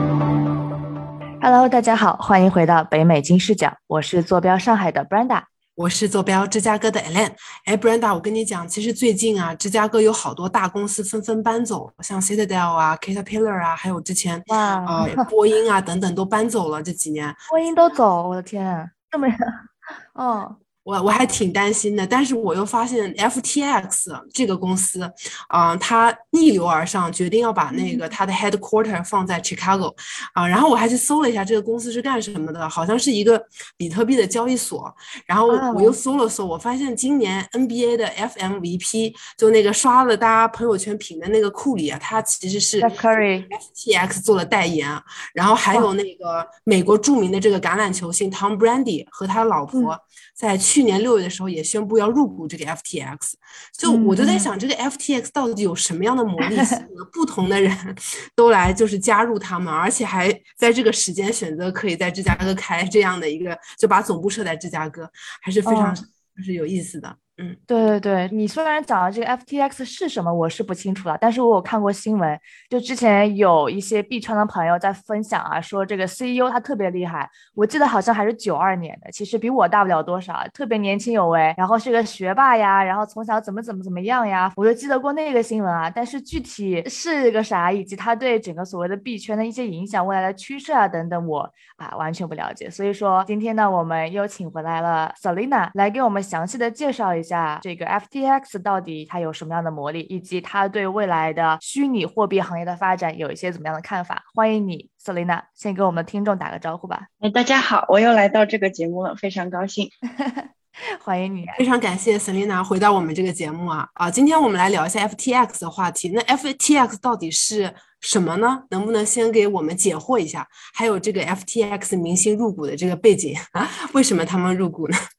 Hello，大家好，欢迎回到北美金视角，我是坐标上海的 Brenda，我是坐标芝加哥的 Ellen。哎，Brenda，我跟你讲，其实最近啊，芝加哥有好多大公司纷纷搬走，像 Citadel 啊、Caterpillar 啊，还有之前啊波音啊等等都搬走了。这几年波音都走，我的天，这么，哦。我我还挺担心的，但是我又发现 FTX 这个公司，啊，它逆流而上，决定要把那个它的 headquarter 放在 Chicago，啊，然后我还去搜了一下这个公司是干什么的，好像是一个比特币的交易所。然后我又搜了搜，我发现今年 NBA 的 FMVP 就那个刷了大家朋友圈屏的那个库里啊，他其实是 FTX 做了代言。然后还有那个美国著名的这个橄榄球星 Tom Brady 和他老婆。在去年六月的时候，也宣布要入股这个 FTX，就我就在想，这个 FTX 到底有什么样的魔力，不同的人都来就是加入他们，而且还在这个时间选择可以在芝加哥开这样的一个，就把总部设在芝加哥，还是非常就是有意思的。对对对，你虽然讲的这个 FTX 是什么，我是不清楚的，但是我有看过新闻，就之前有一些币圈的朋友在分享啊，说这个 CEO 他特别厉害，我记得好像还是九二年的，其实比我大不了多少，特别年轻有为，然后是个学霸呀，然后从小怎么怎么怎么样呀，我就记得过那个新闻啊，但是具体是个啥，以及他对整个所谓的币圈的一些影响、未来的趋势啊等等，我啊完全不了解，所以说今天呢，我们又请回来了 Selina 来给我们详细的介绍一下这个 FTX 到底它有什么样的魔力，以及它对未来的虚拟货币行业的发展有一些怎么样的看法？欢迎你，Selina，先给我们的听众打个招呼吧。哎，大家好，我又来到这个节目了，非常高兴，欢迎你，非常感谢 Selina 回到我们这个节目啊啊！今天我们来聊一下 FTX 的话题。那 FTX 到底是什么呢？能不能先给我们解惑一下？还有这个 FTX 明星入股的这个背景啊，为什么他们入股呢？